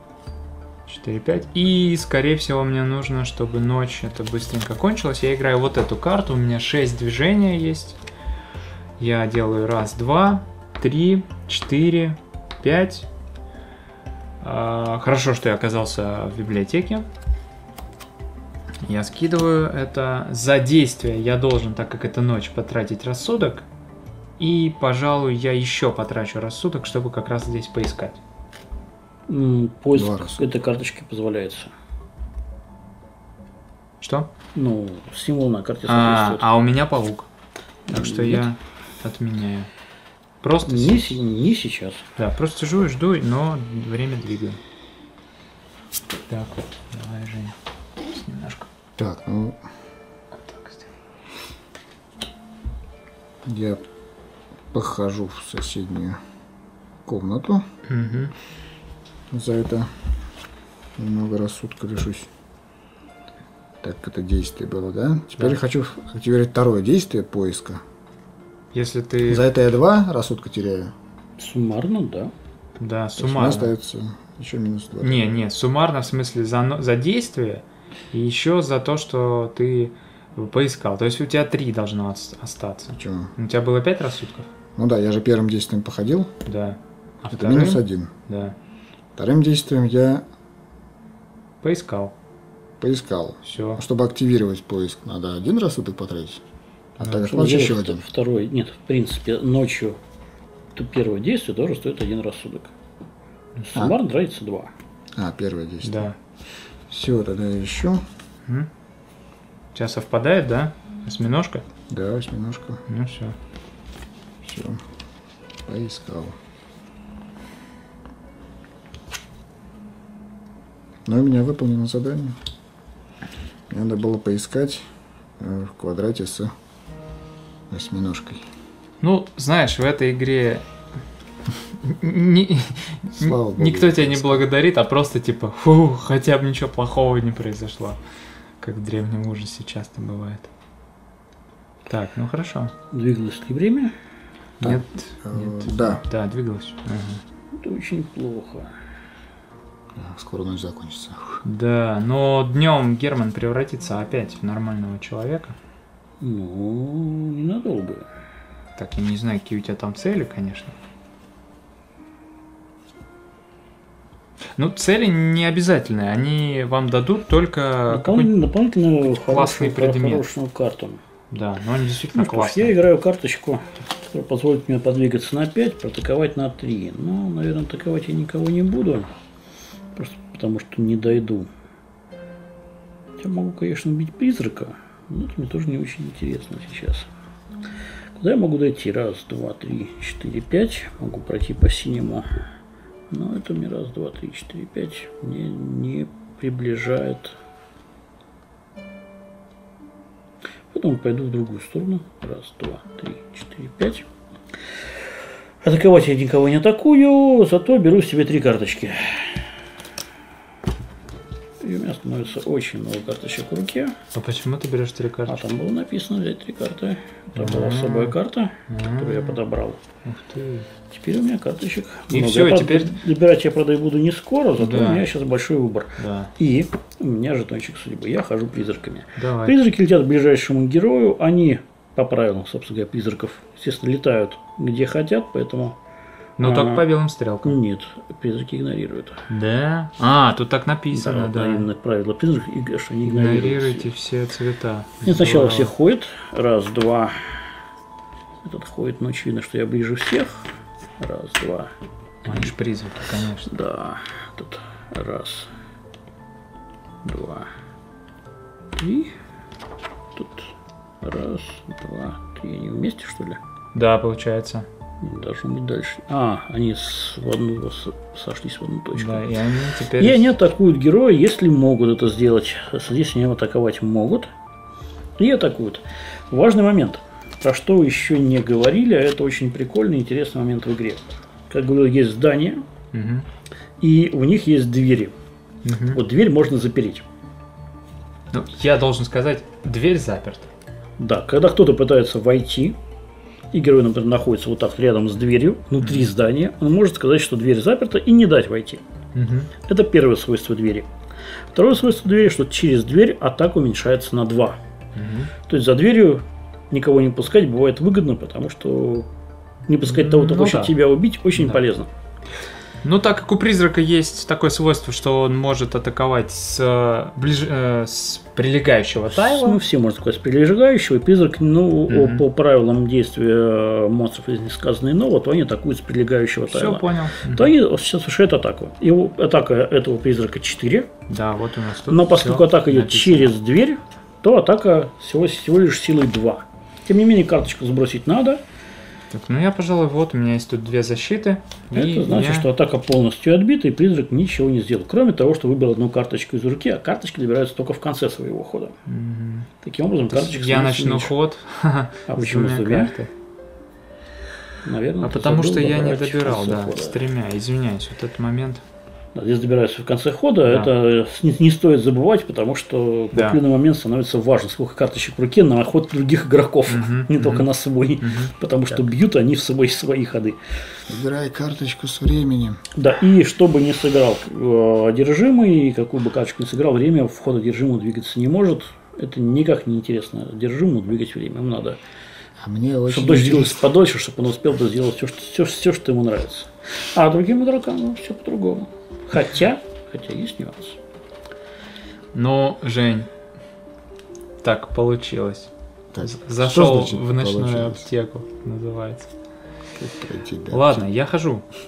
4-5. И, скорее всего, мне нужно, чтобы ночь это быстренько кончилась. Я играю вот эту карту. У меня 6 движения есть. Я делаю раз, два, три, четыре, пять. А, Хорошо, что я оказался в библиотеке. Я скидываю это. За действие я должен, так как это ночь, потратить рассудок. И, пожалуй, я еще потрачу рассудок, чтобы как раз здесь поискать. Поиск Два раза. этой карточки позволяется. Что? Ну, символ на карте А, а у меня паук. Так что Нет. я отменяю. Просто, не, си- не сейчас. да, просто сижу и жду, но время двигаю. Так, давай, Женя. С Немножко Так, ну, вот так сделаем. я похожу в соседнюю комнату. Мгм. За это немного рассудка лишусь. Так, это действие было, да? Теперь Да. я хочу активировать второе действие поиска. Если ты... За это я два рассудка теряю. Суммарно, да. Да, суммарно. остается еще минус 2. Не, не, суммарно в смысле за, за действие и еще за то, что ты поискал. То есть у тебя три должно ос- остаться. Почему? У тебя было пять рассудков? Ну да, я же первым действием походил. Да. А Это вторым? минус один. Да. Вторым действием я Поискал. поискал. Все. Чтобы активировать поиск, надо один рассудок потратить. А Ну, так ночью еще один. Второй, нет, в принципе, ночью то первое действие тоже стоит один рассудок. Суммарно тратится два. А, первое действие. Да. Все, тогда? У тебя совпадает, да? Осьминожка? Да, восьминожка. Ну все. Все. Поискал. Ну, у меня выполнено задание. Мне надо было поискать э, в квадрате с восьминожкой. Ну, знаешь, в этой игре ни- Слава богу. никто тебя не благодарит, а просто типа, фу, хотя бы ничего плохого не произошло. Как в древнем ужасе часто бывает. Так, ну хорошо. Двигалось ли время? Нет, э, нет. да. Да, двигалось. Ага. Это очень плохо. А, Скоро ночь закончится. Да, но днем Герман превратится опять в нормального человека. Ну, ненадолго. Так, я не знаю, какие у тебя там цели, конечно. Ну, цели не обязательные, они вам дадут только какой-нибудь... дополнительную классный хорошую, предмет. хорошую карту. Да, но они действительно Ну классные. я играю карточку, которая позволит мне подвигаться на 5, протаковать на 3. Но, наверное, атаковать я никого не буду. Потому что не дойду. Я могу, конечно, убить призрака, но это мне тоже не очень интересно сейчас. Куда я могу дойти? Раз, два, три, четыре, пять. Могу пройти по синему. Но это мне раз, два, три, четыре, пять. Мне не приближает Потом пойду в другую сторону. Раз, два, три, четыре, пять. Атаковать я никого не атакую, зато беру себе три карточки. И у меня становится очень много карточек в руке. А почему ты берешь три А карты? там было написано взять три карты. Это была особая карта, которую я подобрал. Ух ты. Теперь у меня карточек. И много. всё, Я, теперь- Выбирать я, правда, и буду не скоро, зато Да. у меня сейчас большой выбор. Да, И у меня жетончик судьбы. Я хожу призраками. давай. Призраки летят к ближайшему герою, они по правилам, собственно говоря, призраков, естественно, летают где хотят, поэтому Но А. только по белым стрелкам. нет, призраки игнорируют. Да? А, тут так написано, да, да. именно правило призраков, и- что игнорируют. Игнорируйте все цвета. И сначала все ходят, раз, два. Этот ходит, но очевидно, что я ближе всех. Раз, два, Они ж призраки, конечно. да, тут раз, два, три. Тут раз, два, три. Они вместе, что ли? Да, получается. Должно быть дальше. А, они с- в одну, сошлись в одну точку. Да, и они теперь... И они атакуют героя, если могут это сделать. Здесь они атаковать могут. И атакуют. Важный момент. Про что еще не говорили, а это очень прикольный, интересный момент в игре. Как говорил, есть здание, Мгм. и у них есть двери. Мгм. Вот дверь можно запереть. Ну, я должен сказать, дверь заперта. Да, когда кто-то пытается войти, и герой, например, находится вот так рядом с дверью, внутри здания, он может сказать, что дверь заперта и не дать войти. Мгм. Это первое свойство двери. Второе свойство двери, что через дверь атака уменьшается на 2. Мгм. То есть за дверью никого не пускать бывает выгодно, потому что не пускать того, кто Ну хочет да. тебя убить, очень Да. полезно. Ну, так как у призрака есть такое свойство, что он может атаковать с, э, ближ... э, с прилегающего тайла. Ну, все, можно сказать, с прилежающего. И призрак, ну, Мгм. по правилам действия э, монстров из несказанной но, то они атакуют с прилегающего Все тайла. понял. Мгм. То они сейчас совершают атаку. Его, атака этого призрака 4. Да, вот у нас тут. Но поскольку атака идет написано. через дверь, то атака всего, всего лишь силой 2. Тем не менее, карточку сбросить надо. Так, ну я, пожалуй, вот у меня есть тут две защиты. Это значит, я- что атака полностью отбита, и призрак ничего не сделал. Кроме того, что выбрал одну карточку из руки, а карточки добираются только в конце своего хода. Мгм. Таким образом, То карточек я начну меньше. ход. А почему с двумя? карты. Наверное, А потому что я не добирал, да, с тремя. Извиняюсь, вот этот момент. Здесь добираются в конце хода, Да. это не, не стоит забывать, потому что в Да. определенный момент становится важно, сколько карточек в руке на ход других игроков, Мгм, не мгм. только на свой, потому что бьют они в свой свои ходы. Выбирай карточку с временем. Да, и чтобы не сыграл э, одержимый, и какую бы карточку не сыграл, время в ход одержимого двигаться не может. Это никак не интересно. Одержимому двигать время. Ему надо, А мне очень чтобы дочь длилась подольше, чтобы он успел сделать все, что, все, все, что ему нравится. А другим игрокам ну, все по-другому. Хотя, хотя есть нюанс. Ну, Жень, так получилось. Так, Зашел значит в ночную получилось? аптеку, называется. Как пройти дальше? Ладно, я хожу.